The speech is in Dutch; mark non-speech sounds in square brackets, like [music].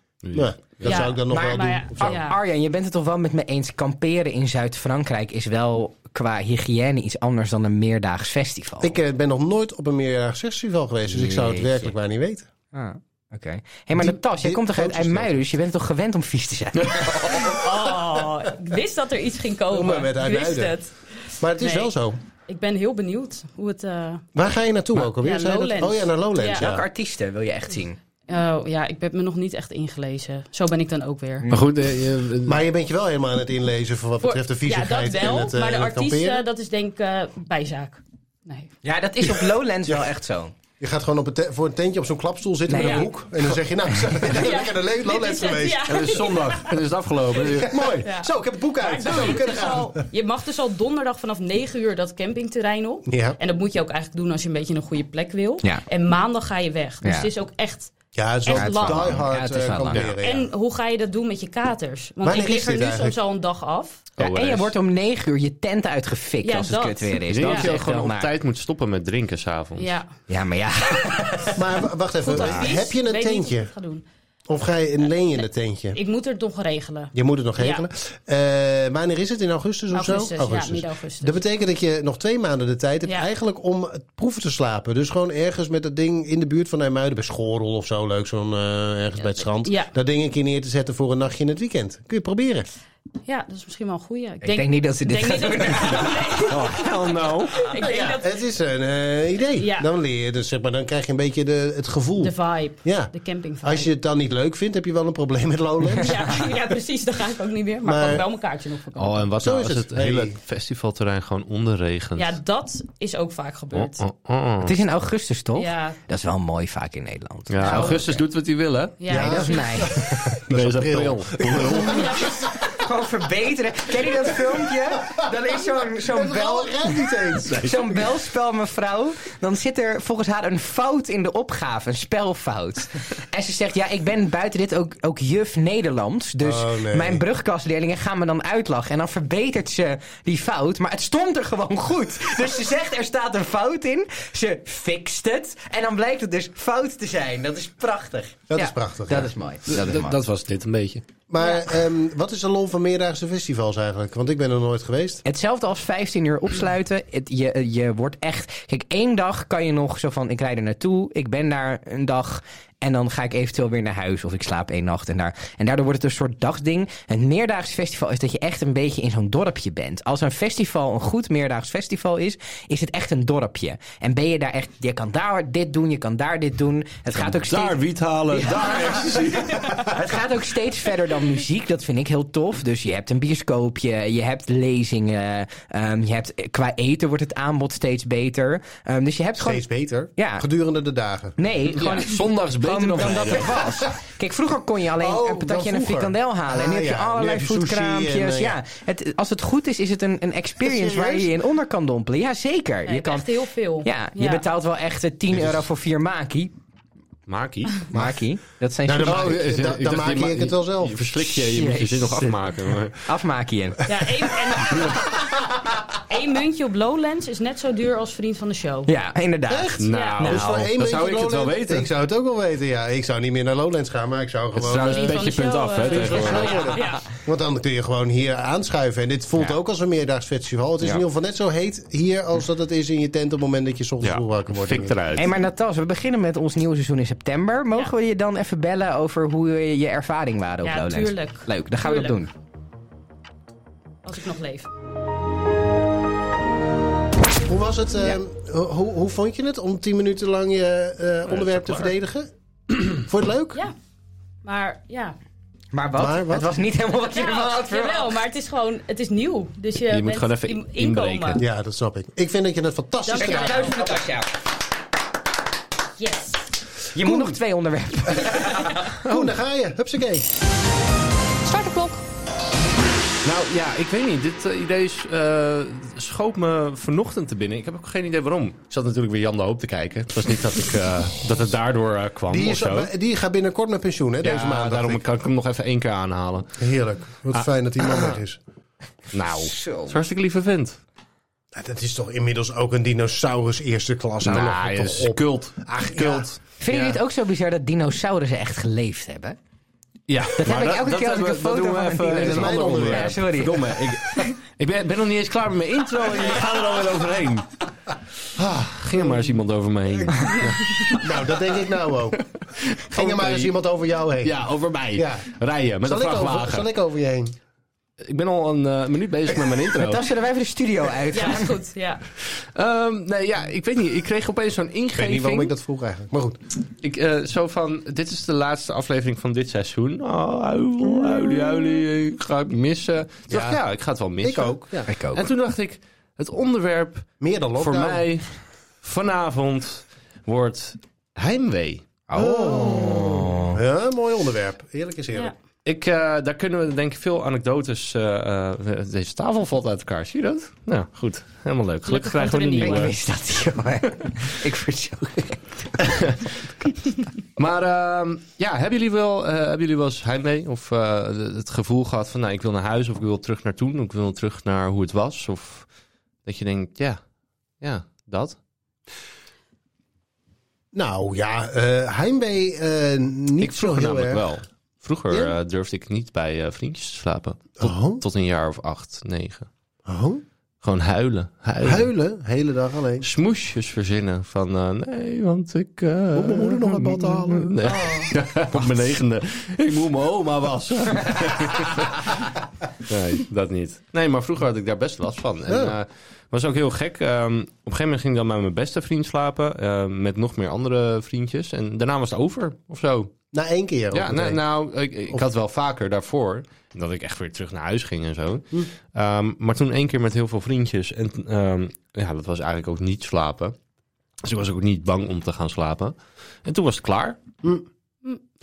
Nou, dat Ja, zou ik dan nog maar- wel maar doen. Nou ja, of zo. ja. Arjan, je bent het toch wel met me eens. Kamperen in Zuid-Frankrijk is wel qua hygiëne iets anders dan een meerdaags festival. Ik eh, ben nog nooit op een meerjarig festival geweest. Dus ik zou het Jeetje. werkelijk waar niet weten. Ah, oké. hey, maar Die- de tas, jij die komt toch uit foto's IJmuiden, dus je bent toch gewend om vies te zijn? oh, ik wist dat er iets ging Kom maar komen. met Ik wist uitbuiten. het. Maar het is Nee. wel zo. Ik ben heel benieuwd hoe het... eh, Waar ga je naartoe ook alweer? ja, Zei je dat? Lowlands. Oh ja, naar Lowlands. Ja. Ja. Welke artiesten wil je echt zien? oh, ja, ik heb me nog niet echt ingelezen. Zo ben ik dan ook weer. Maar goed, eh, eh, Maar je bent je wel helemaal aan het inlezen voor wat betreft de ja, dat viezigheid wel. en het, eh, maar de en het kamperen. artiesten, dat is denk ik eh, bijzaak. Nee. Ja, dat is op Lowlands wel echt zo. Je gaat gewoon op een te- voor een tentje op zo'n klapstoel zitten Nee, met een ja. hoek. En dan zeg je, nou, [laughs] ik ben lekker naar Le- Dit is Lowlands het, geweest. dus- ja. het is [laughs] zondag. Het is afgelopen. Mooi. Ja. Zo, ik heb het boek uit. Zo, Nou, we kunnen Dus gaan. al- je mag dus al donderdag vanaf 9 uur dat campingterrein op. Ja. En dat moet je ook eigenlijk doen als je een beetje een goede plek wil. Ja. En maandag ga je weg. Dus Ja. het is ook echt. Ja, het is wel Echt lang. die Ja, het hard is eh, wel lang. kamperen. ja. En hoe ga je dat doen met je katers? Want Wanneer is ik lig er dit nu eigenlijk? soms al een dag af. Ja, Oh, en je is- wordt om negen uur je tent uitgefikt Ja, als het dat. kut weer Ik denk is. Dat dat is je ook echt gewoon wel op naar. tijd moet stoppen met drinken s'avonds. Ja. Ja, maar ja. Maar w- wacht even, Goed advies. Eh, heb je een Weet niet hoe ik tentje? het ga doen. Of ga je, leen je een tentje? Ik moet het nog regelen. Je moet het nog Ja. regelen. Eh, wanneer is het? In augustus of Augustus, zo? ja, midden augustus. Dat betekent dat je nog twee maanden de tijd hebt Ja. eigenlijk om proeven te slapen. Dus gewoon ergens met dat ding in de buurt van IJmuiden, bij Schorel of zo, leuk zo'n eh, ergens bij het strand. Ja. Dat ding een keer neer te zetten voor een nachtje in het weekend. Kun je proberen. Ja, dat is misschien wel een goeie. [laughs] Ik Ik denk niet dat ze dit [laughs] denk gaan niet dat doen. Oh, Hell no. ik denk dat Het is een eh, idee. Ja. Dan leer je, dus zeg maar, dan krijg je een beetje de, het gevoel. de vibe. ja. De camping vibe. Als je het dan niet leuk vindt, heb je wel een probleem met [laughs] Lowlands. [laughs] ja, ja, precies. Dan ga ik ook niet meer. Maar, Maar- ik kan wel mijn kaartje nog verkopen. Oh, en wat Zo nou is als het, het. hele Hey. festivalterrein gewoon onderregent? Ja, dat is ook vaak Oh, gebeurd. oh, oh. Het is in augustus, toch? Ja, Dat is wel mooi vaak in Nederland. Ja, augustus doet wat hij wil, hè? ja. Ja, Nee, dat is mij. Deze april. [laughs] Gewoon verbeteren. Ken je dat filmpje? Dan is zo'n zo'n bel... rijdt niet eens. Zo'n belspel, mevrouw. Dan zit er volgens haar een fout in de opgave. Een spelfout. En ze zegt, ja, ik ben buiten dit ook, ook juf Nederlands. Dus Oh, nee. mijn brugkastleerlingen gaan me dan uitlachen. En dan verbetert ze die fout. Maar het stond er gewoon goed. Dus ze zegt, er staat een fout in. Ze fixt het. En dan blijkt het dus fout te zijn. Dat is prachtig. Dat Ja, is prachtig, Dat ja. is mooi. Dat is mooi. Dat was dit een beetje. Maar ehm, wat is de lol van meerdaagse festivals eigenlijk? Want ik ben er nooit geweest. Hetzelfde als 15 uur opsluiten. Het, je, je wordt echt. Kijk, één dag kan je nog zo van: ik rijd er naartoe, ik ben daar een dag. En dan ga ik eventueel weer naar huis of ik slaap één nacht en daar. En daardoor wordt het een soort dagding. Een meerdaags festival is dat je echt een beetje in zo'n dorpje bent. Als een festival een goed meerdaags festival is, is het echt een dorpje. En ben je daar echt. Je kan daar dit doen, je kan daar dit doen. Het gaat ook steeds Daar wiet halen, daar ecstasy. het gaat ook steeds verder dan muziek. Dat vind ik heel tof. Dus je hebt een bioscoopje, je hebt lezingen. ehm, je hebt, qua eten wordt het aanbod steeds beter. Ehm, dus je hebt gewoon. Steeds beter. Ja. Gedurende de dagen. Nee, gewoon. Ja, zondags beter gewoon dan dan dat vrijdag. het was. Kijk, vroeger kon je alleen Oh, een patatje dan en een vroeger. frikandel halen. en nu Ah, heb je ja. Nu allerlei heb je sushi foodkraampjes. en, eh, ja. ja. Het, als het goed is, is het een, een experience waar je je in onder kan dompelen. Ja, zeker. Nee, je, kan, echt heel veel. ja, je betaalt wel echt eh, 10 euro voor vier maki. Maakie. Maki, dat zijn Nou, dan sushi- Oh, maak ik, dan- dan maak ik het wel zelf. Je verslik je, je moet je zin nog [laughs] Jezus. afmaken. Maar afmakien. Ja, één, en, [laughs] Eén muntje op Lowlands is net zo duur als vriend van de show. Ja, inderdaad. Echt? Nou, Dus voor één dan muntje zou ik het wel Lowlands- weten. Ik zou het ook wel weten, ja. Ik zou niet meer naar Lowlands gaan, maar ik zou Het is gewoon... trouwens een Vriend van beetje punt de show, af, eh, hè, vriend van de tegenwoordig. show. Ja. Want dan kun je gewoon hier aanschuiven. En dit voelt Ja. ook als een meerdaags festival. Het is Ja. in ieder geval net zo heet hier als dat het is in je tent op het moment dat je 's ochtends vroeg wakker Ja, wordt. fik eruit. Hey, maar Natas, we beginnen met ons nieuwe seizoen in september. Mogen Ja. we je dan even bellen over hoe je, je ervaring waren op Ja, Lowlands? tuurlijk. Leuk, dan gaan we dat Tuurlijk. doen. Als ik nog leef. Hoe was het? eh, Ja. ho- hoe, hoe vond je het om tien minuten lang je eh, onderwerp te klaar. verdedigen? [clears throat] Vond je het leuk? Ja. Maar ja. Maar wat? Maar wat? Het was niet helemaal wat je ervan had Nou, jawel, verwacht. maar het is gewoon, het is nieuw. Dus je, Je moet bent gewoon even in- inbreken. inkomen. Ja, dat snap ik. Ik vind dat je het fantastisch Dank je. Kijk, gedaan applaus voor Natasja. Yes. Je moet nog twee [laughs] onderwerpen. hebt. Koen, daar ga je. Hupsakee. Start de klok. Nou ja, ik weet niet. Dit eh, idee is, eh, schoot me vanochtend te binnen. Ik heb ook geen idee waarom. Ik zat natuurlijk weer Jan de Hoop te kijken. Het was niet dat, ik, eh, dat het daardoor eh, kwam Die, of is- zo. die gaat binnenkort met pensioen, hè, deze ja, maand. dacht daarom ik. kan ik hem nog even één keer aanhalen. Heerlijk. Wat fijn dat die man weg [clears throat] is. Nou, het Zo. is hartstikke lieve vent. Nou, dat is toch inmiddels ook een dinosaurus eerste klas. Hou Nou, nog het toch is op. cult. Ach, ja. Cult. Vind je Ja. dit ook zo bizar dat dinosaurussen echt geleefd hebben? Ja, heb ik elke keer als ik hebben- een foto dat doen we van even een dier in zie. een ander Ja, onderwerp. sorry. Verdomme, ik, [laughs] ik ben, ben nog niet eens klaar met mijn intro en jullie gaan er alweer overheen. Ah, ging er maar eens iemand over me heen. Nou, dat denk ik nou [laughs] ook. Ging er maar Oké. eens iemand over jou heen. Ja, over mij. Ja. Rijden met Zal een ik, over, vrachtwagen. zal Ik, ik over je heen? ben al een eh, minuut bezig [laughs] met mijn intro. Dan zullen wij even de studio uit. Ja, is goed. Ja. Ehm, nee, ja, ik weet niet. Ik kreeg opeens zo'n ingeving. Ik weet niet waarom ik dat vroeg eigenlijk. Maar goed. Ik, eh, zo van, dit is de laatste aflevering van dit seizoen. Oh, huil, huilie, huilie, eh, ik ga het missen. Toen Mm. Ja. dacht ik, ja, ik ga het wel missen. Ik ook. Ja. Ik ook. En toen dacht ik, het onderwerp Meer dan lockdown. voor mij vanavond wordt heimwee. Ja, mooi onderwerp. Eerlijk is eerlijk. Ja. Ik, eh, daar kunnen we denk ik veel anekdotes... eh, eh, deze tafel valt uit elkaar, zie je dat? Nou, goed. Helemaal leuk. Gelukkig Gelukkig krijgen we een komt nieuwe. er een Ik wist dat, jongen. [laughs] ik verzoek. Maar ehm, ja, hebben jullie wel, eh, hebben jullie wel eens heimwee? Of eh, het gevoel gehad van, nou, ik wil naar huis of ik wil terug naar toen. Of ik wil terug naar hoe het was. Of dat je denkt, ja, ja, dat. Nou ja, eh heimwee eh, niet ik zo vroeg heel namelijk erg. wel. Vroeger Ja? eh, durfde ik niet bij eh, vriendjes te slapen. Tot, Oh. tot een jaar of acht, negen. Oh, Gewoon huilen. Huilen. huilen, hele dag alleen. Smoesjes verzinnen van eh, nee, want ik. eh, Moet mijn moeder nog uit bad [laughs] halen? Nee. Op mijn negende. Ik moet mijn oma wassen. [laughs] nee, dat niet. Nee, maar vroeger had ik daar best last van. En Ja. eh, was ook heel gek. Ehm, op een gegeven moment ging ik dan met mijn beste vriend slapen. eh, met nog meer andere vriendjes. En daarna was het over of zo. Na één keer. ook Ja, nou, meteen. nou, ik, ik Of- had wel vaker daarvoor dat ik echt weer terug naar huis ging en zo. Ehm, maar toen één keer met heel veel vriendjes. En ehm, ja, dat was eigenlijk ook niet slapen. Dus ik was ook niet bang om te gaan slapen. En toen was het klaar.